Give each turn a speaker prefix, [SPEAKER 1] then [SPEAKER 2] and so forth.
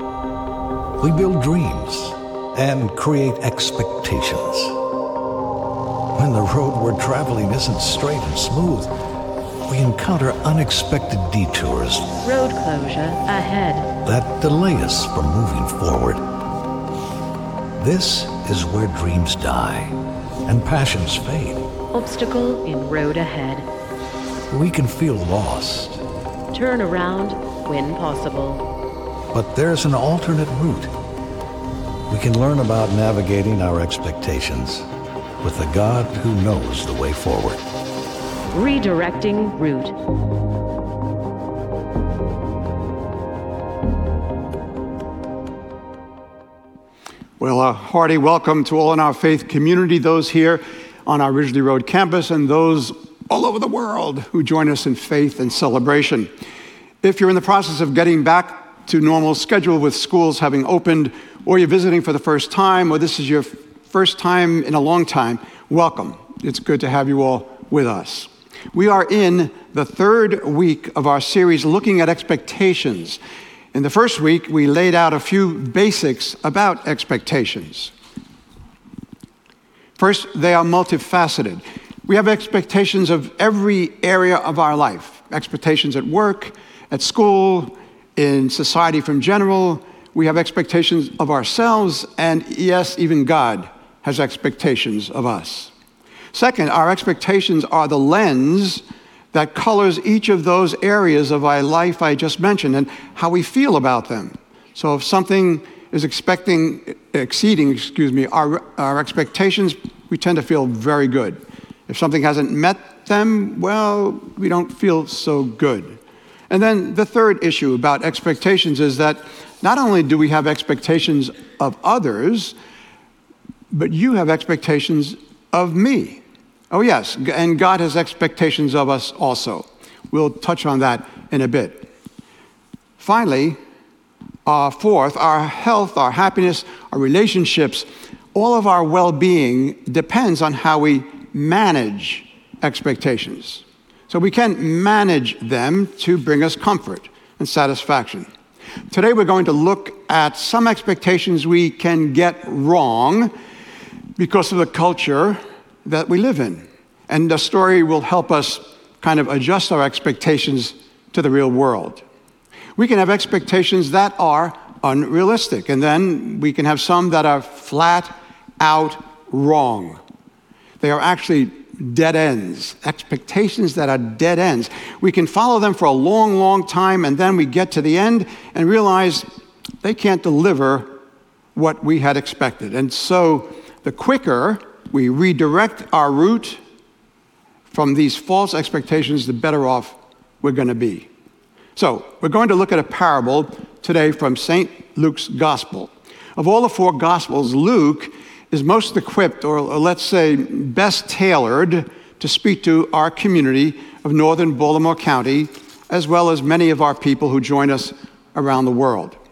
[SPEAKER 1] We build dreams and create expectations. When the road we're traveling isn't straight and smooth, we encounter unexpected detours.
[SPEAKER 2] Road closure ahead.
[SPEAKER 1] That delay us from moving forward. This is where dreams die and passions fade.
[SPEAKER 2] Obstacle in road ahead.
[SPEAKER 1] We can feel lost.
[SPEAKER 2] Turn around when possible.
[SPEAKER 1] But there's an alternate route. We can learn about navigating our expectations with a God who knows the way forward.
[SPEAKER 2] Redirecting route.
[SPEAKER 3] Well, a hearty welcome to all in our faith community, those here on our Ridgely Road campus, and those all over the world who join us in faith and celebration. If you're in the process of getting back to normal schedule with schools having opened, or you're visiting for the first time, or this is your first time in a long time, welcome. It's good to have you all with us. We are in the third week of our series looking at expectations. In the first week, we laid out a few basics about expectations. First, they are multifaceted. We have expectations of every area of our life expectations at work, at school, in society from general. We have expectations of ourselves, and yes, even God has expectations of us. Second, our expectations are the lens that colors each of those areas of our life I just mentioned and how we feel about them. So if something is expecting, exceeding, excuse me, our, our expectations, we tend to feel very good. If something hasn't met them, well, we don't feel so good. And then the third issue about expectations is that not only do we have expectations of others, but you have expectations of me. Oh, yes, and God has expectations of us also. We'll touch on that in a bit. Finally, uh, fourth, our health, our happiness, our relationships, all of our well being depends on how we manage expectations. So we can manage them to bring us comfort and satisfaction. Today, we're going to look at some expectations we can get wrong because of the culture that we live in. And the story will help us kind of adjust our expectations to the real world. We can have expectations that are unrealistic, and then we can have some that are flat out wrong. They are actually dead ends, expectations that are dead ends. We can follow them for a long, long time, and then we get to the end and realize they can't deliver what we had expected. And so the quicker we redirect our route from these false expectations, the better off we're going to be. So, we're going to look at a parable today from St. Luke's Gospel. Of all the four Gospels, Luke is most equipped, or, or, let's say best tailored, to speak to our community of northern Baltimore County, as well as many of our people who join us around the world.